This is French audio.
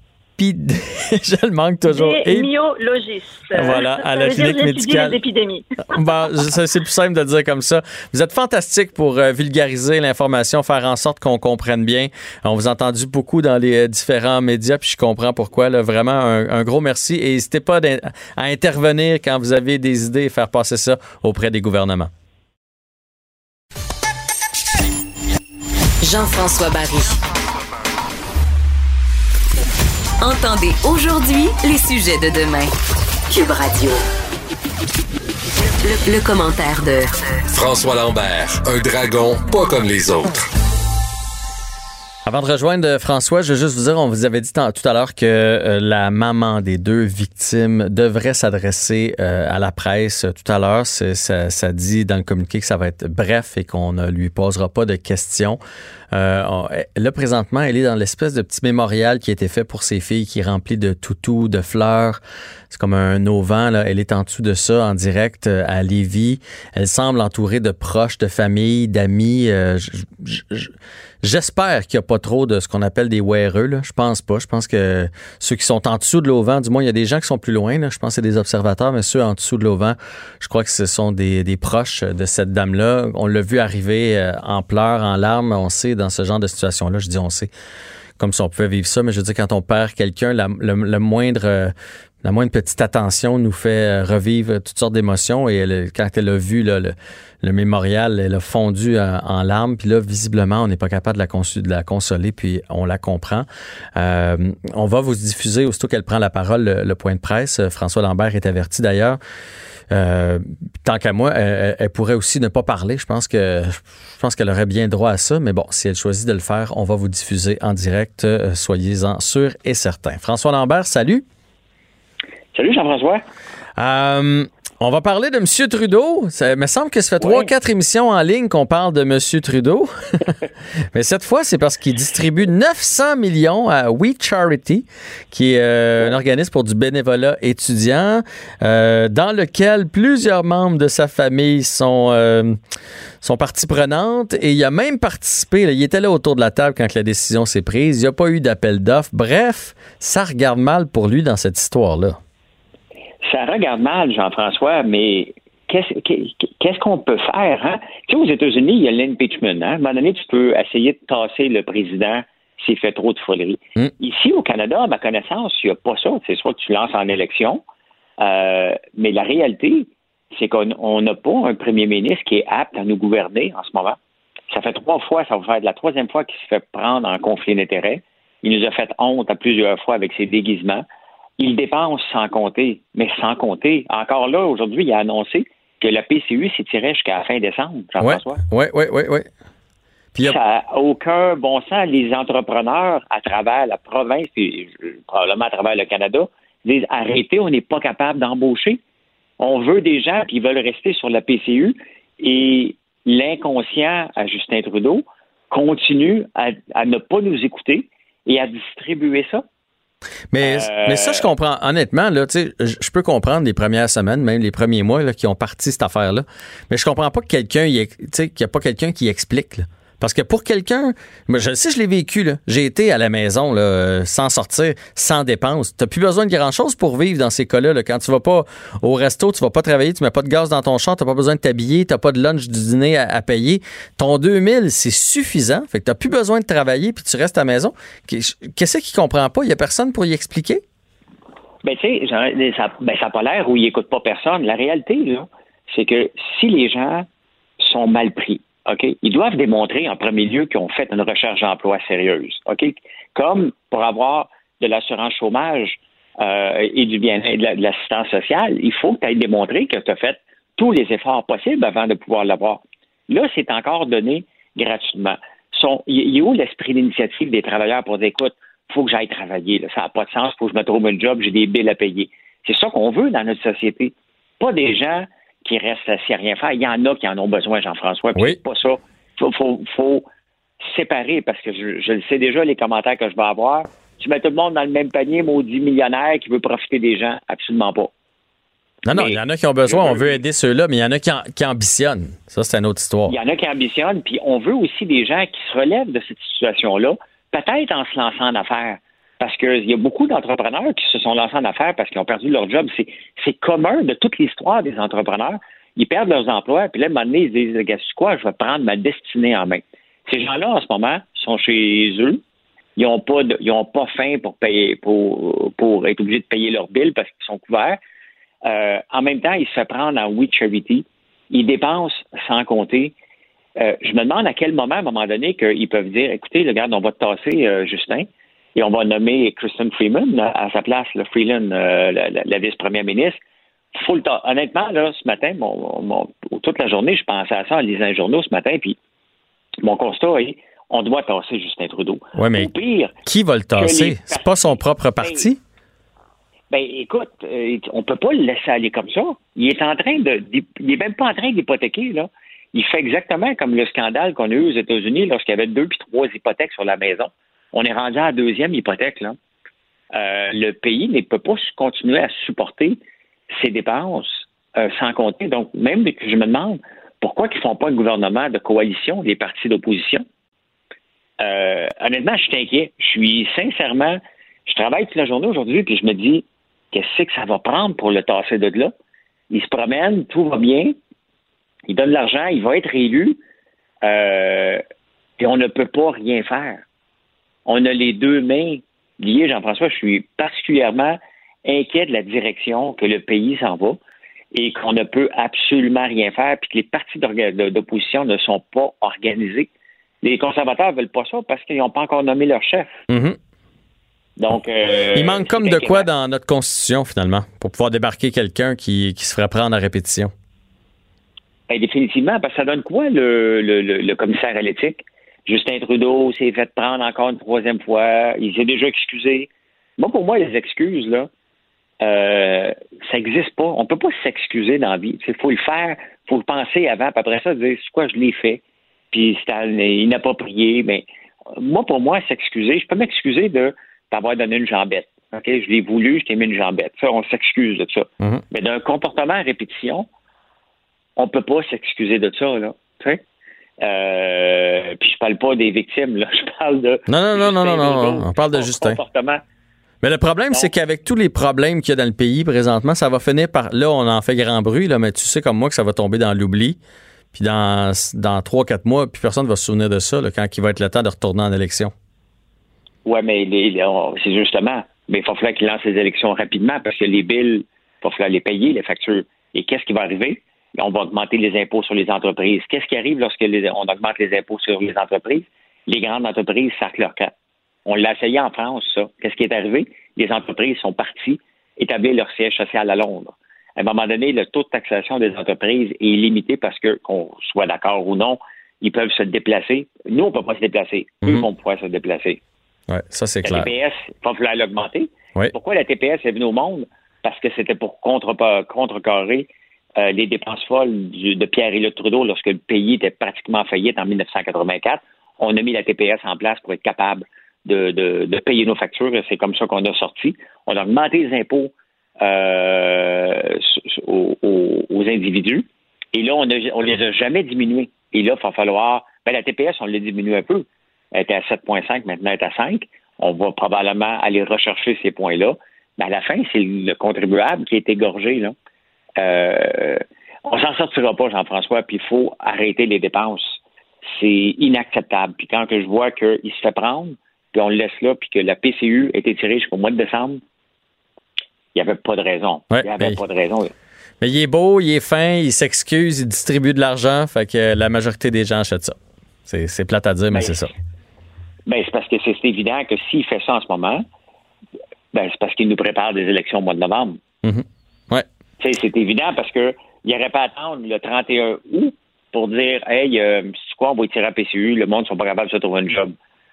Je le manque toujours. Épidémiologiste. Voilà, à la clinique médicale. les épidémies. Bon, je- c'est plus simple de le dire comme ça. Vous êtes fantastique pour euh, vulgariser l'information, faire en sorte qu'on comprenne bien. On vous a entendu beaucoup dans les euh, différents médias, puis je comprends pourquoi. Là, vraiment, un, un gros merci. Et n'hésitez pas à intervenir quand vous avez des idées et faire passer ça auprès des gouvernements. Jean-François Barry. Entendez aujourd'hui les sujets de demain. Cube Radio. Le, le commentaire de François Lambert, un dragon pas comme les autres. Avant de rejoindre François, je veux juste vous dire, on vous avait dit tout à l'heure que euh, la maman des deux victimes devrait s'adresser euh, à la presse tout à l'heure. Ça, dit dans le communiqué que ça va être bref et qu'on ne lui posera pas de questions. Euh, on- là, présentement, elle est dans l'espèce de petit mémorial qui a été fait pour ses filles, qui est rempli de toutous, de fleurs. C'est comme un auvent, là. Elle est en dessous de ça, en direct euh, à Lévis. Elle semble entourée de proches, de familles, d'amis. Euh, J'espère qu'il n'y a pas trop de ce qu'on appelle des weareux. Là. Je pense pas. Je pense que ceux qui sont en dessous de l'auvent, du moins, il y a des gens qui sont plus loin. Je pense que c'est des observateurs, mais ceux en dessous de l'auvent, je crois que ce sont des, proches de cette dame-là. On l'a vu arriver euh, en pleurs, en larmes. On sait dans ce genre de situation-là. Je dis on sait comme si on pouvait vivre ça, mais je veux dire, quand on perd quelqu'un, le moindre, euh, la moindre petite attention nous fait euh, revivre toutes sortes d'émotions. Et quand elle a vu le, mémorial, elle a fondu en, en larmes. Puis là, visiblement, on n'est pas capable de la, consoler, puis on la comprend. Euh, on va vous diffuser, aussitôt qu'elle prend la parole, le, point de presse. Euh, François Lambert est averti d'ailleurs. Euh, tant qu'à moi, elle, pourrait aussi ne pas parler. Je pense que je pense qu'elle aurait bien droit à ça, mais bon, si elle choisit de le faire, on va vous diffuser en direct. Euh, Soyez-en sûrs et certains. François Lambert, salut. Salut Jean-François. Euh, on va parler de M. Trudeau. Ça me semble que ça fait trois, quatre émissions en ligne qu'on parle de M. Trudeau. Mais cette fois, c'est parce qu'il distribue 900 millions à We Charity, qui est euh, un organisme pour du bénévolat étudiant, euh, dans lequel plusieurs membres de sa famille sont, sont partie prenante. Et il a même participé, là, il était là autour de la table quand la décision s'est prise. Il n'y a pas eu d'appel d'offres. Bref, ça regarde mal pour lui dans cette histoire-là. Ça regarde mal, Jean-François, mais qu'est-ce qu'on peut faire? Hein? Tu sais, aux États-Unis, il y a l'impeachment. Hein? À un moment donné, tu peux essayer de tasser le président s'il fait trop de folerie. Ici, au Canada, à ma connaissance, il n'y a pas ça. C'est soit que tu lances en élection, euh, mais la réalité, c'est qu'on on n'a pas un premier ministre qui est apte à nous gouverner en ce moment. Ça fait trois fois, ça va faire de la troisième fois qu'il se fait prendre en conflit d'intérêts. Il nous a fait honte à plusieurs fois avec ses déguisements. Il dépense sans compter, mais sans compter. Encore là, aujourd'hui, il a annoncé que la PCU s'étirait jusqu'à la fin décembre, Jean-François. Oui, oui, oui, oui. Ça n'a aucun bon sens. Les entrepreneurs à travers la province, et probablement à travers le Canada, disent arrêtez, on n'est pas capable d'embaucher. On veut des gens qui veulent rester sur la PCU et l'inconscient à Justin Trudeau continue à, à ne pas nous écouter et à distribuer ça. Mais, Euh, mais ça, je comprends. Honnêtement, là, tu sais, je peux comprendre les premières semaines, même les premiers mois là, qui ont parti cette affaire-là. Mais je comprends pas que quelqu'un, qu'il n'y a pas quelqu'un qui explique. là. Parce que pour quelqu'un, je sais, je l'ai vécu. J'ai été à la maison là, sans sortir, sans dépenses. T'as plus besoin de grand-chose pour vivre dans ces cas-là. là. Quand tu vas pas au resto, tu vas pas travailler, tu mets pas de gaz dans ton char, t'as pas besoin de t'habiller, t'as pas de lunch du dîner à, payer. Ton 2000, c'est suffisant. Fait que t'as plus besoin de travailler puis tu restes à la maison. Qu'est-ce qu'il comprend pas? Il y a personne pour y expliquer? Ben, tu sais, ça ben, n'a pas l'air où ils n'écoutent pas personne. La réalité, c'est que si les gens sont mal pris, OK, ils doivent démontrer en premier lieu qu'ils ont fait une recherche d'emploi sérieuse, OK? Comme pour avoir de l'assurance chômage euh, et du bien de la- de l'assistance sociale, il faut que tu aies démontré que tu as fait tous les efforts possibles avant de pouvoir l'avoir. Là, c'est encore donné gratuitement. Il il est où l'esprit d'initiative des travailleurs pour dire, écoute, faut que j'aille travailler, là, ça n'a pas de sens, faut que je me trouve un job, j'ai des billes à payer. C'est ça qu'on veut dans notre société. Pas des gens qui restent assis à rien faire. Il y en a qui en ont besoin, Jean-François. C'est pas ça. Faut, faut, faut séparer parce que je, je le sais déjà, les commentaires que je vais avoir. Tu mets tout le monde dans le même panier, maudit millionnaire qui veut profiter des gens. Absolument pas. Non, non, il y en a qui ont besoin, on veut aider ceux-là, mais il y en a qui, en- qui ambitionnent. Ça, c'est une autre histoire. Il y en a qui ambitionnent, puis on veut aussi des gens qui se relèvent de cette situation-là, peut-être en se lançant en affaires. Parce qu'il y a beaucoup d'entrepreneurs qui se sont lancés en affaires parce qu'ils ont perdu leur job. C'est, commun de toute l'histoire des entrepreneurs. Ils perdent leurs emplois, puis là, à un moment donné, ils se disent, c'est quoi, je vais prendre ma destinée en main. Ces gens-là, en ce moment, sont chez eux. Ils n'ont pas, pas faim pour payer, pour, pour être obligés de payer leurs billes parce qu'ils sont couverts. Euh, en même temps, ils se prendre en We Charity. Ils dépensent sans compter. Euh, je me demande à quel moment, à un moment donné, qu'ils peuvent dire écoutez, regarde, on va te tasser euh, Justin et on va nommer Kristen Freeman à, sa place, le Freeland, euh, la, la- la vice-première ministre. Faut le ta- Honnêtement, là, ce matin, mon, mon- toute la journée, je pensais à ça en lisant les journaux ce matin, puis mon constat est on doit tasser Justin Trudeau. Ouais, mais Au pire, qui va le tasser? C'est pas son propre parti? Ben, écoute, euh, on peut pas le laisser aller comme ça. Il est en train de, il est même pas en train d'hypothéquer là. Il fait exactement comme le scandale qu'on a eu aux États-Unis lorsqu'il y avait deux puis trois hypothèques sur la maison. On est rendu à la deuxième hypothèque là. Euh, le pays ne peut pas continuer à supporter ses dépenses euh, sans compter. Donc, même que je me demande pourquoi ils font pas un gouvernement de coalition des partis d'opposition. Euh, honnêtement, je suis inquiet. Je suis sincèrement, je travaille toute la journée aujourd'hui, puis je me dis, qu'est-ce que ça va prendre pour le tasser de là? Il se promène, tout va bien, il donne de l'argent, il va être euh, et on ne peut pas rien faire. On a les deux mains liées, Jean-François. Je suis particulièrement inquiet de la direction que le pays s'en va et qu'on ne peut absolument rien faire, puis que les partis d'opposition ne sont pas organisés. Les conservateurs veulent pas ça parce qu'ils n'ont pas encore nommé leur chef. Mhm. Donc, euh, Il manque comme de quoi dans notre constitution, finalement, pour pouvoir débarquer quelqu'un qui, qui se ferait prendre à répétition? Ben, définitivement, parce que ça donne quoi le, le, le, le commissaire à l'éthique? Justin Trudeau s'est fait prendre encore une troisième fois. Il s'est déjà excusé. Moi, pour moi, les excuses, là, euh, ça n'existe pas. On ne peut pas s'excuser dans la vie. Il faut le faire, il faut le penser avant, puis après ça, dire c'est quoi, je l'ai fait, puis c'était inapproprié. Mais moi, pour moi, s'excuser, je peux m'excuser de t'avoir donné une jambette. OK, je l'ai voulu, je t'ai mis une jambette. Ça, on s'excuse de ça. Mhm. Mais d'un comportement à répétition, on peut pas s'excuser de ça, là. Euh, puis je parle pas des victimes, là. Je parle de. Non, non, non, non, non, non, on parle de Justin. Mais le problème, c'est qu'avec tous les problèmes qu'il y a dans le pays présentement, ça va finir par. Là, on en fait grand bruit, là, mais tu sais comme moi que ça va tomber dans l'oubli. Puis dans, dans 3-4 mois, puis personne ne va se souvenir de ça là, quand il va être le temps de retourner en élection. Ouais, mais c'est justement. Mais il va falloir qu'il lance les élections rapidement parce que les billes, il va falloir les payer, les factures. Et qu'est-ce qui va arriver? On va augmenter les impôts sur les entreprises. Qu'est-ce qui arrive lorsque les- on augmente les impôts sur les entreprises? Les grandes entreprises sacrent leur camp. On l'a essayé en France, ça. Qu'est-ce qui est arrivé? Les entreprises sont parties établir leur siège social à Londres. À un moment donné, le taux de taxation des entreprises est limité parce que, qu'on soit d'accord ou non, ils peuvent se déplacer. Nous, on ne peut pas se déplacer. Eux Mhm. vont pouvoir se déplacer. Ouais, ça, c'est La clair. TPS, il va falloir l'augmenter. Oui. Pourquoi la TPS est venue au monde? Parce que c'était pour contre- contrecarrer euh, les dépenses folles du- de Pierre-Éliott Trudeau lorsque le pays était pratiquement faillite en 1984. On a mis la TPS en place pour être capable de, de- de payer nos factures c'est comme ça qu'on a sorti. On a augmenté les impôts euh, aux, aux- individus et là, on, on les a jamais diminués. Et là, il va falloir... Ben, la TPS, on l'a diminué un peu. Elle était à 7,5, maintenant elle est à 5. On va probablement aller rechercher ces points-là. Mais à la fin, c'est le contribuable qui est égorgé. Là. Euh, on s'en sortira pas, Jean-François, puis il faut arrêter les dépenses. C'est inacceptable. Puis quand que je vois qu'il se fait prendre, puis on le laisse là, puis que la PCU est étirée jusqu'au mois de décembre, il n'y avait pas de raison. Ouais, il n'y avait mais- pas de raison. Mais il est beau, il est fin, il s'excuse, il distribue de l'argent, fait que la majorité des gens achètent ça. C'est plate à dire, mais Ben, c'est ça. Ben, c'est parce que c'est évident que s'il fait ça en ce moment, ben, c'est parce qu'il nous prépare des élections au mois de novembre. Mhm. Ouais. C'est évident parce que il n'aurait pas à attendre le 31 août pour dire Hey, euh, c'est quoi, on va tirer à PCU, le monde ne sont pas capables de se trouver un job.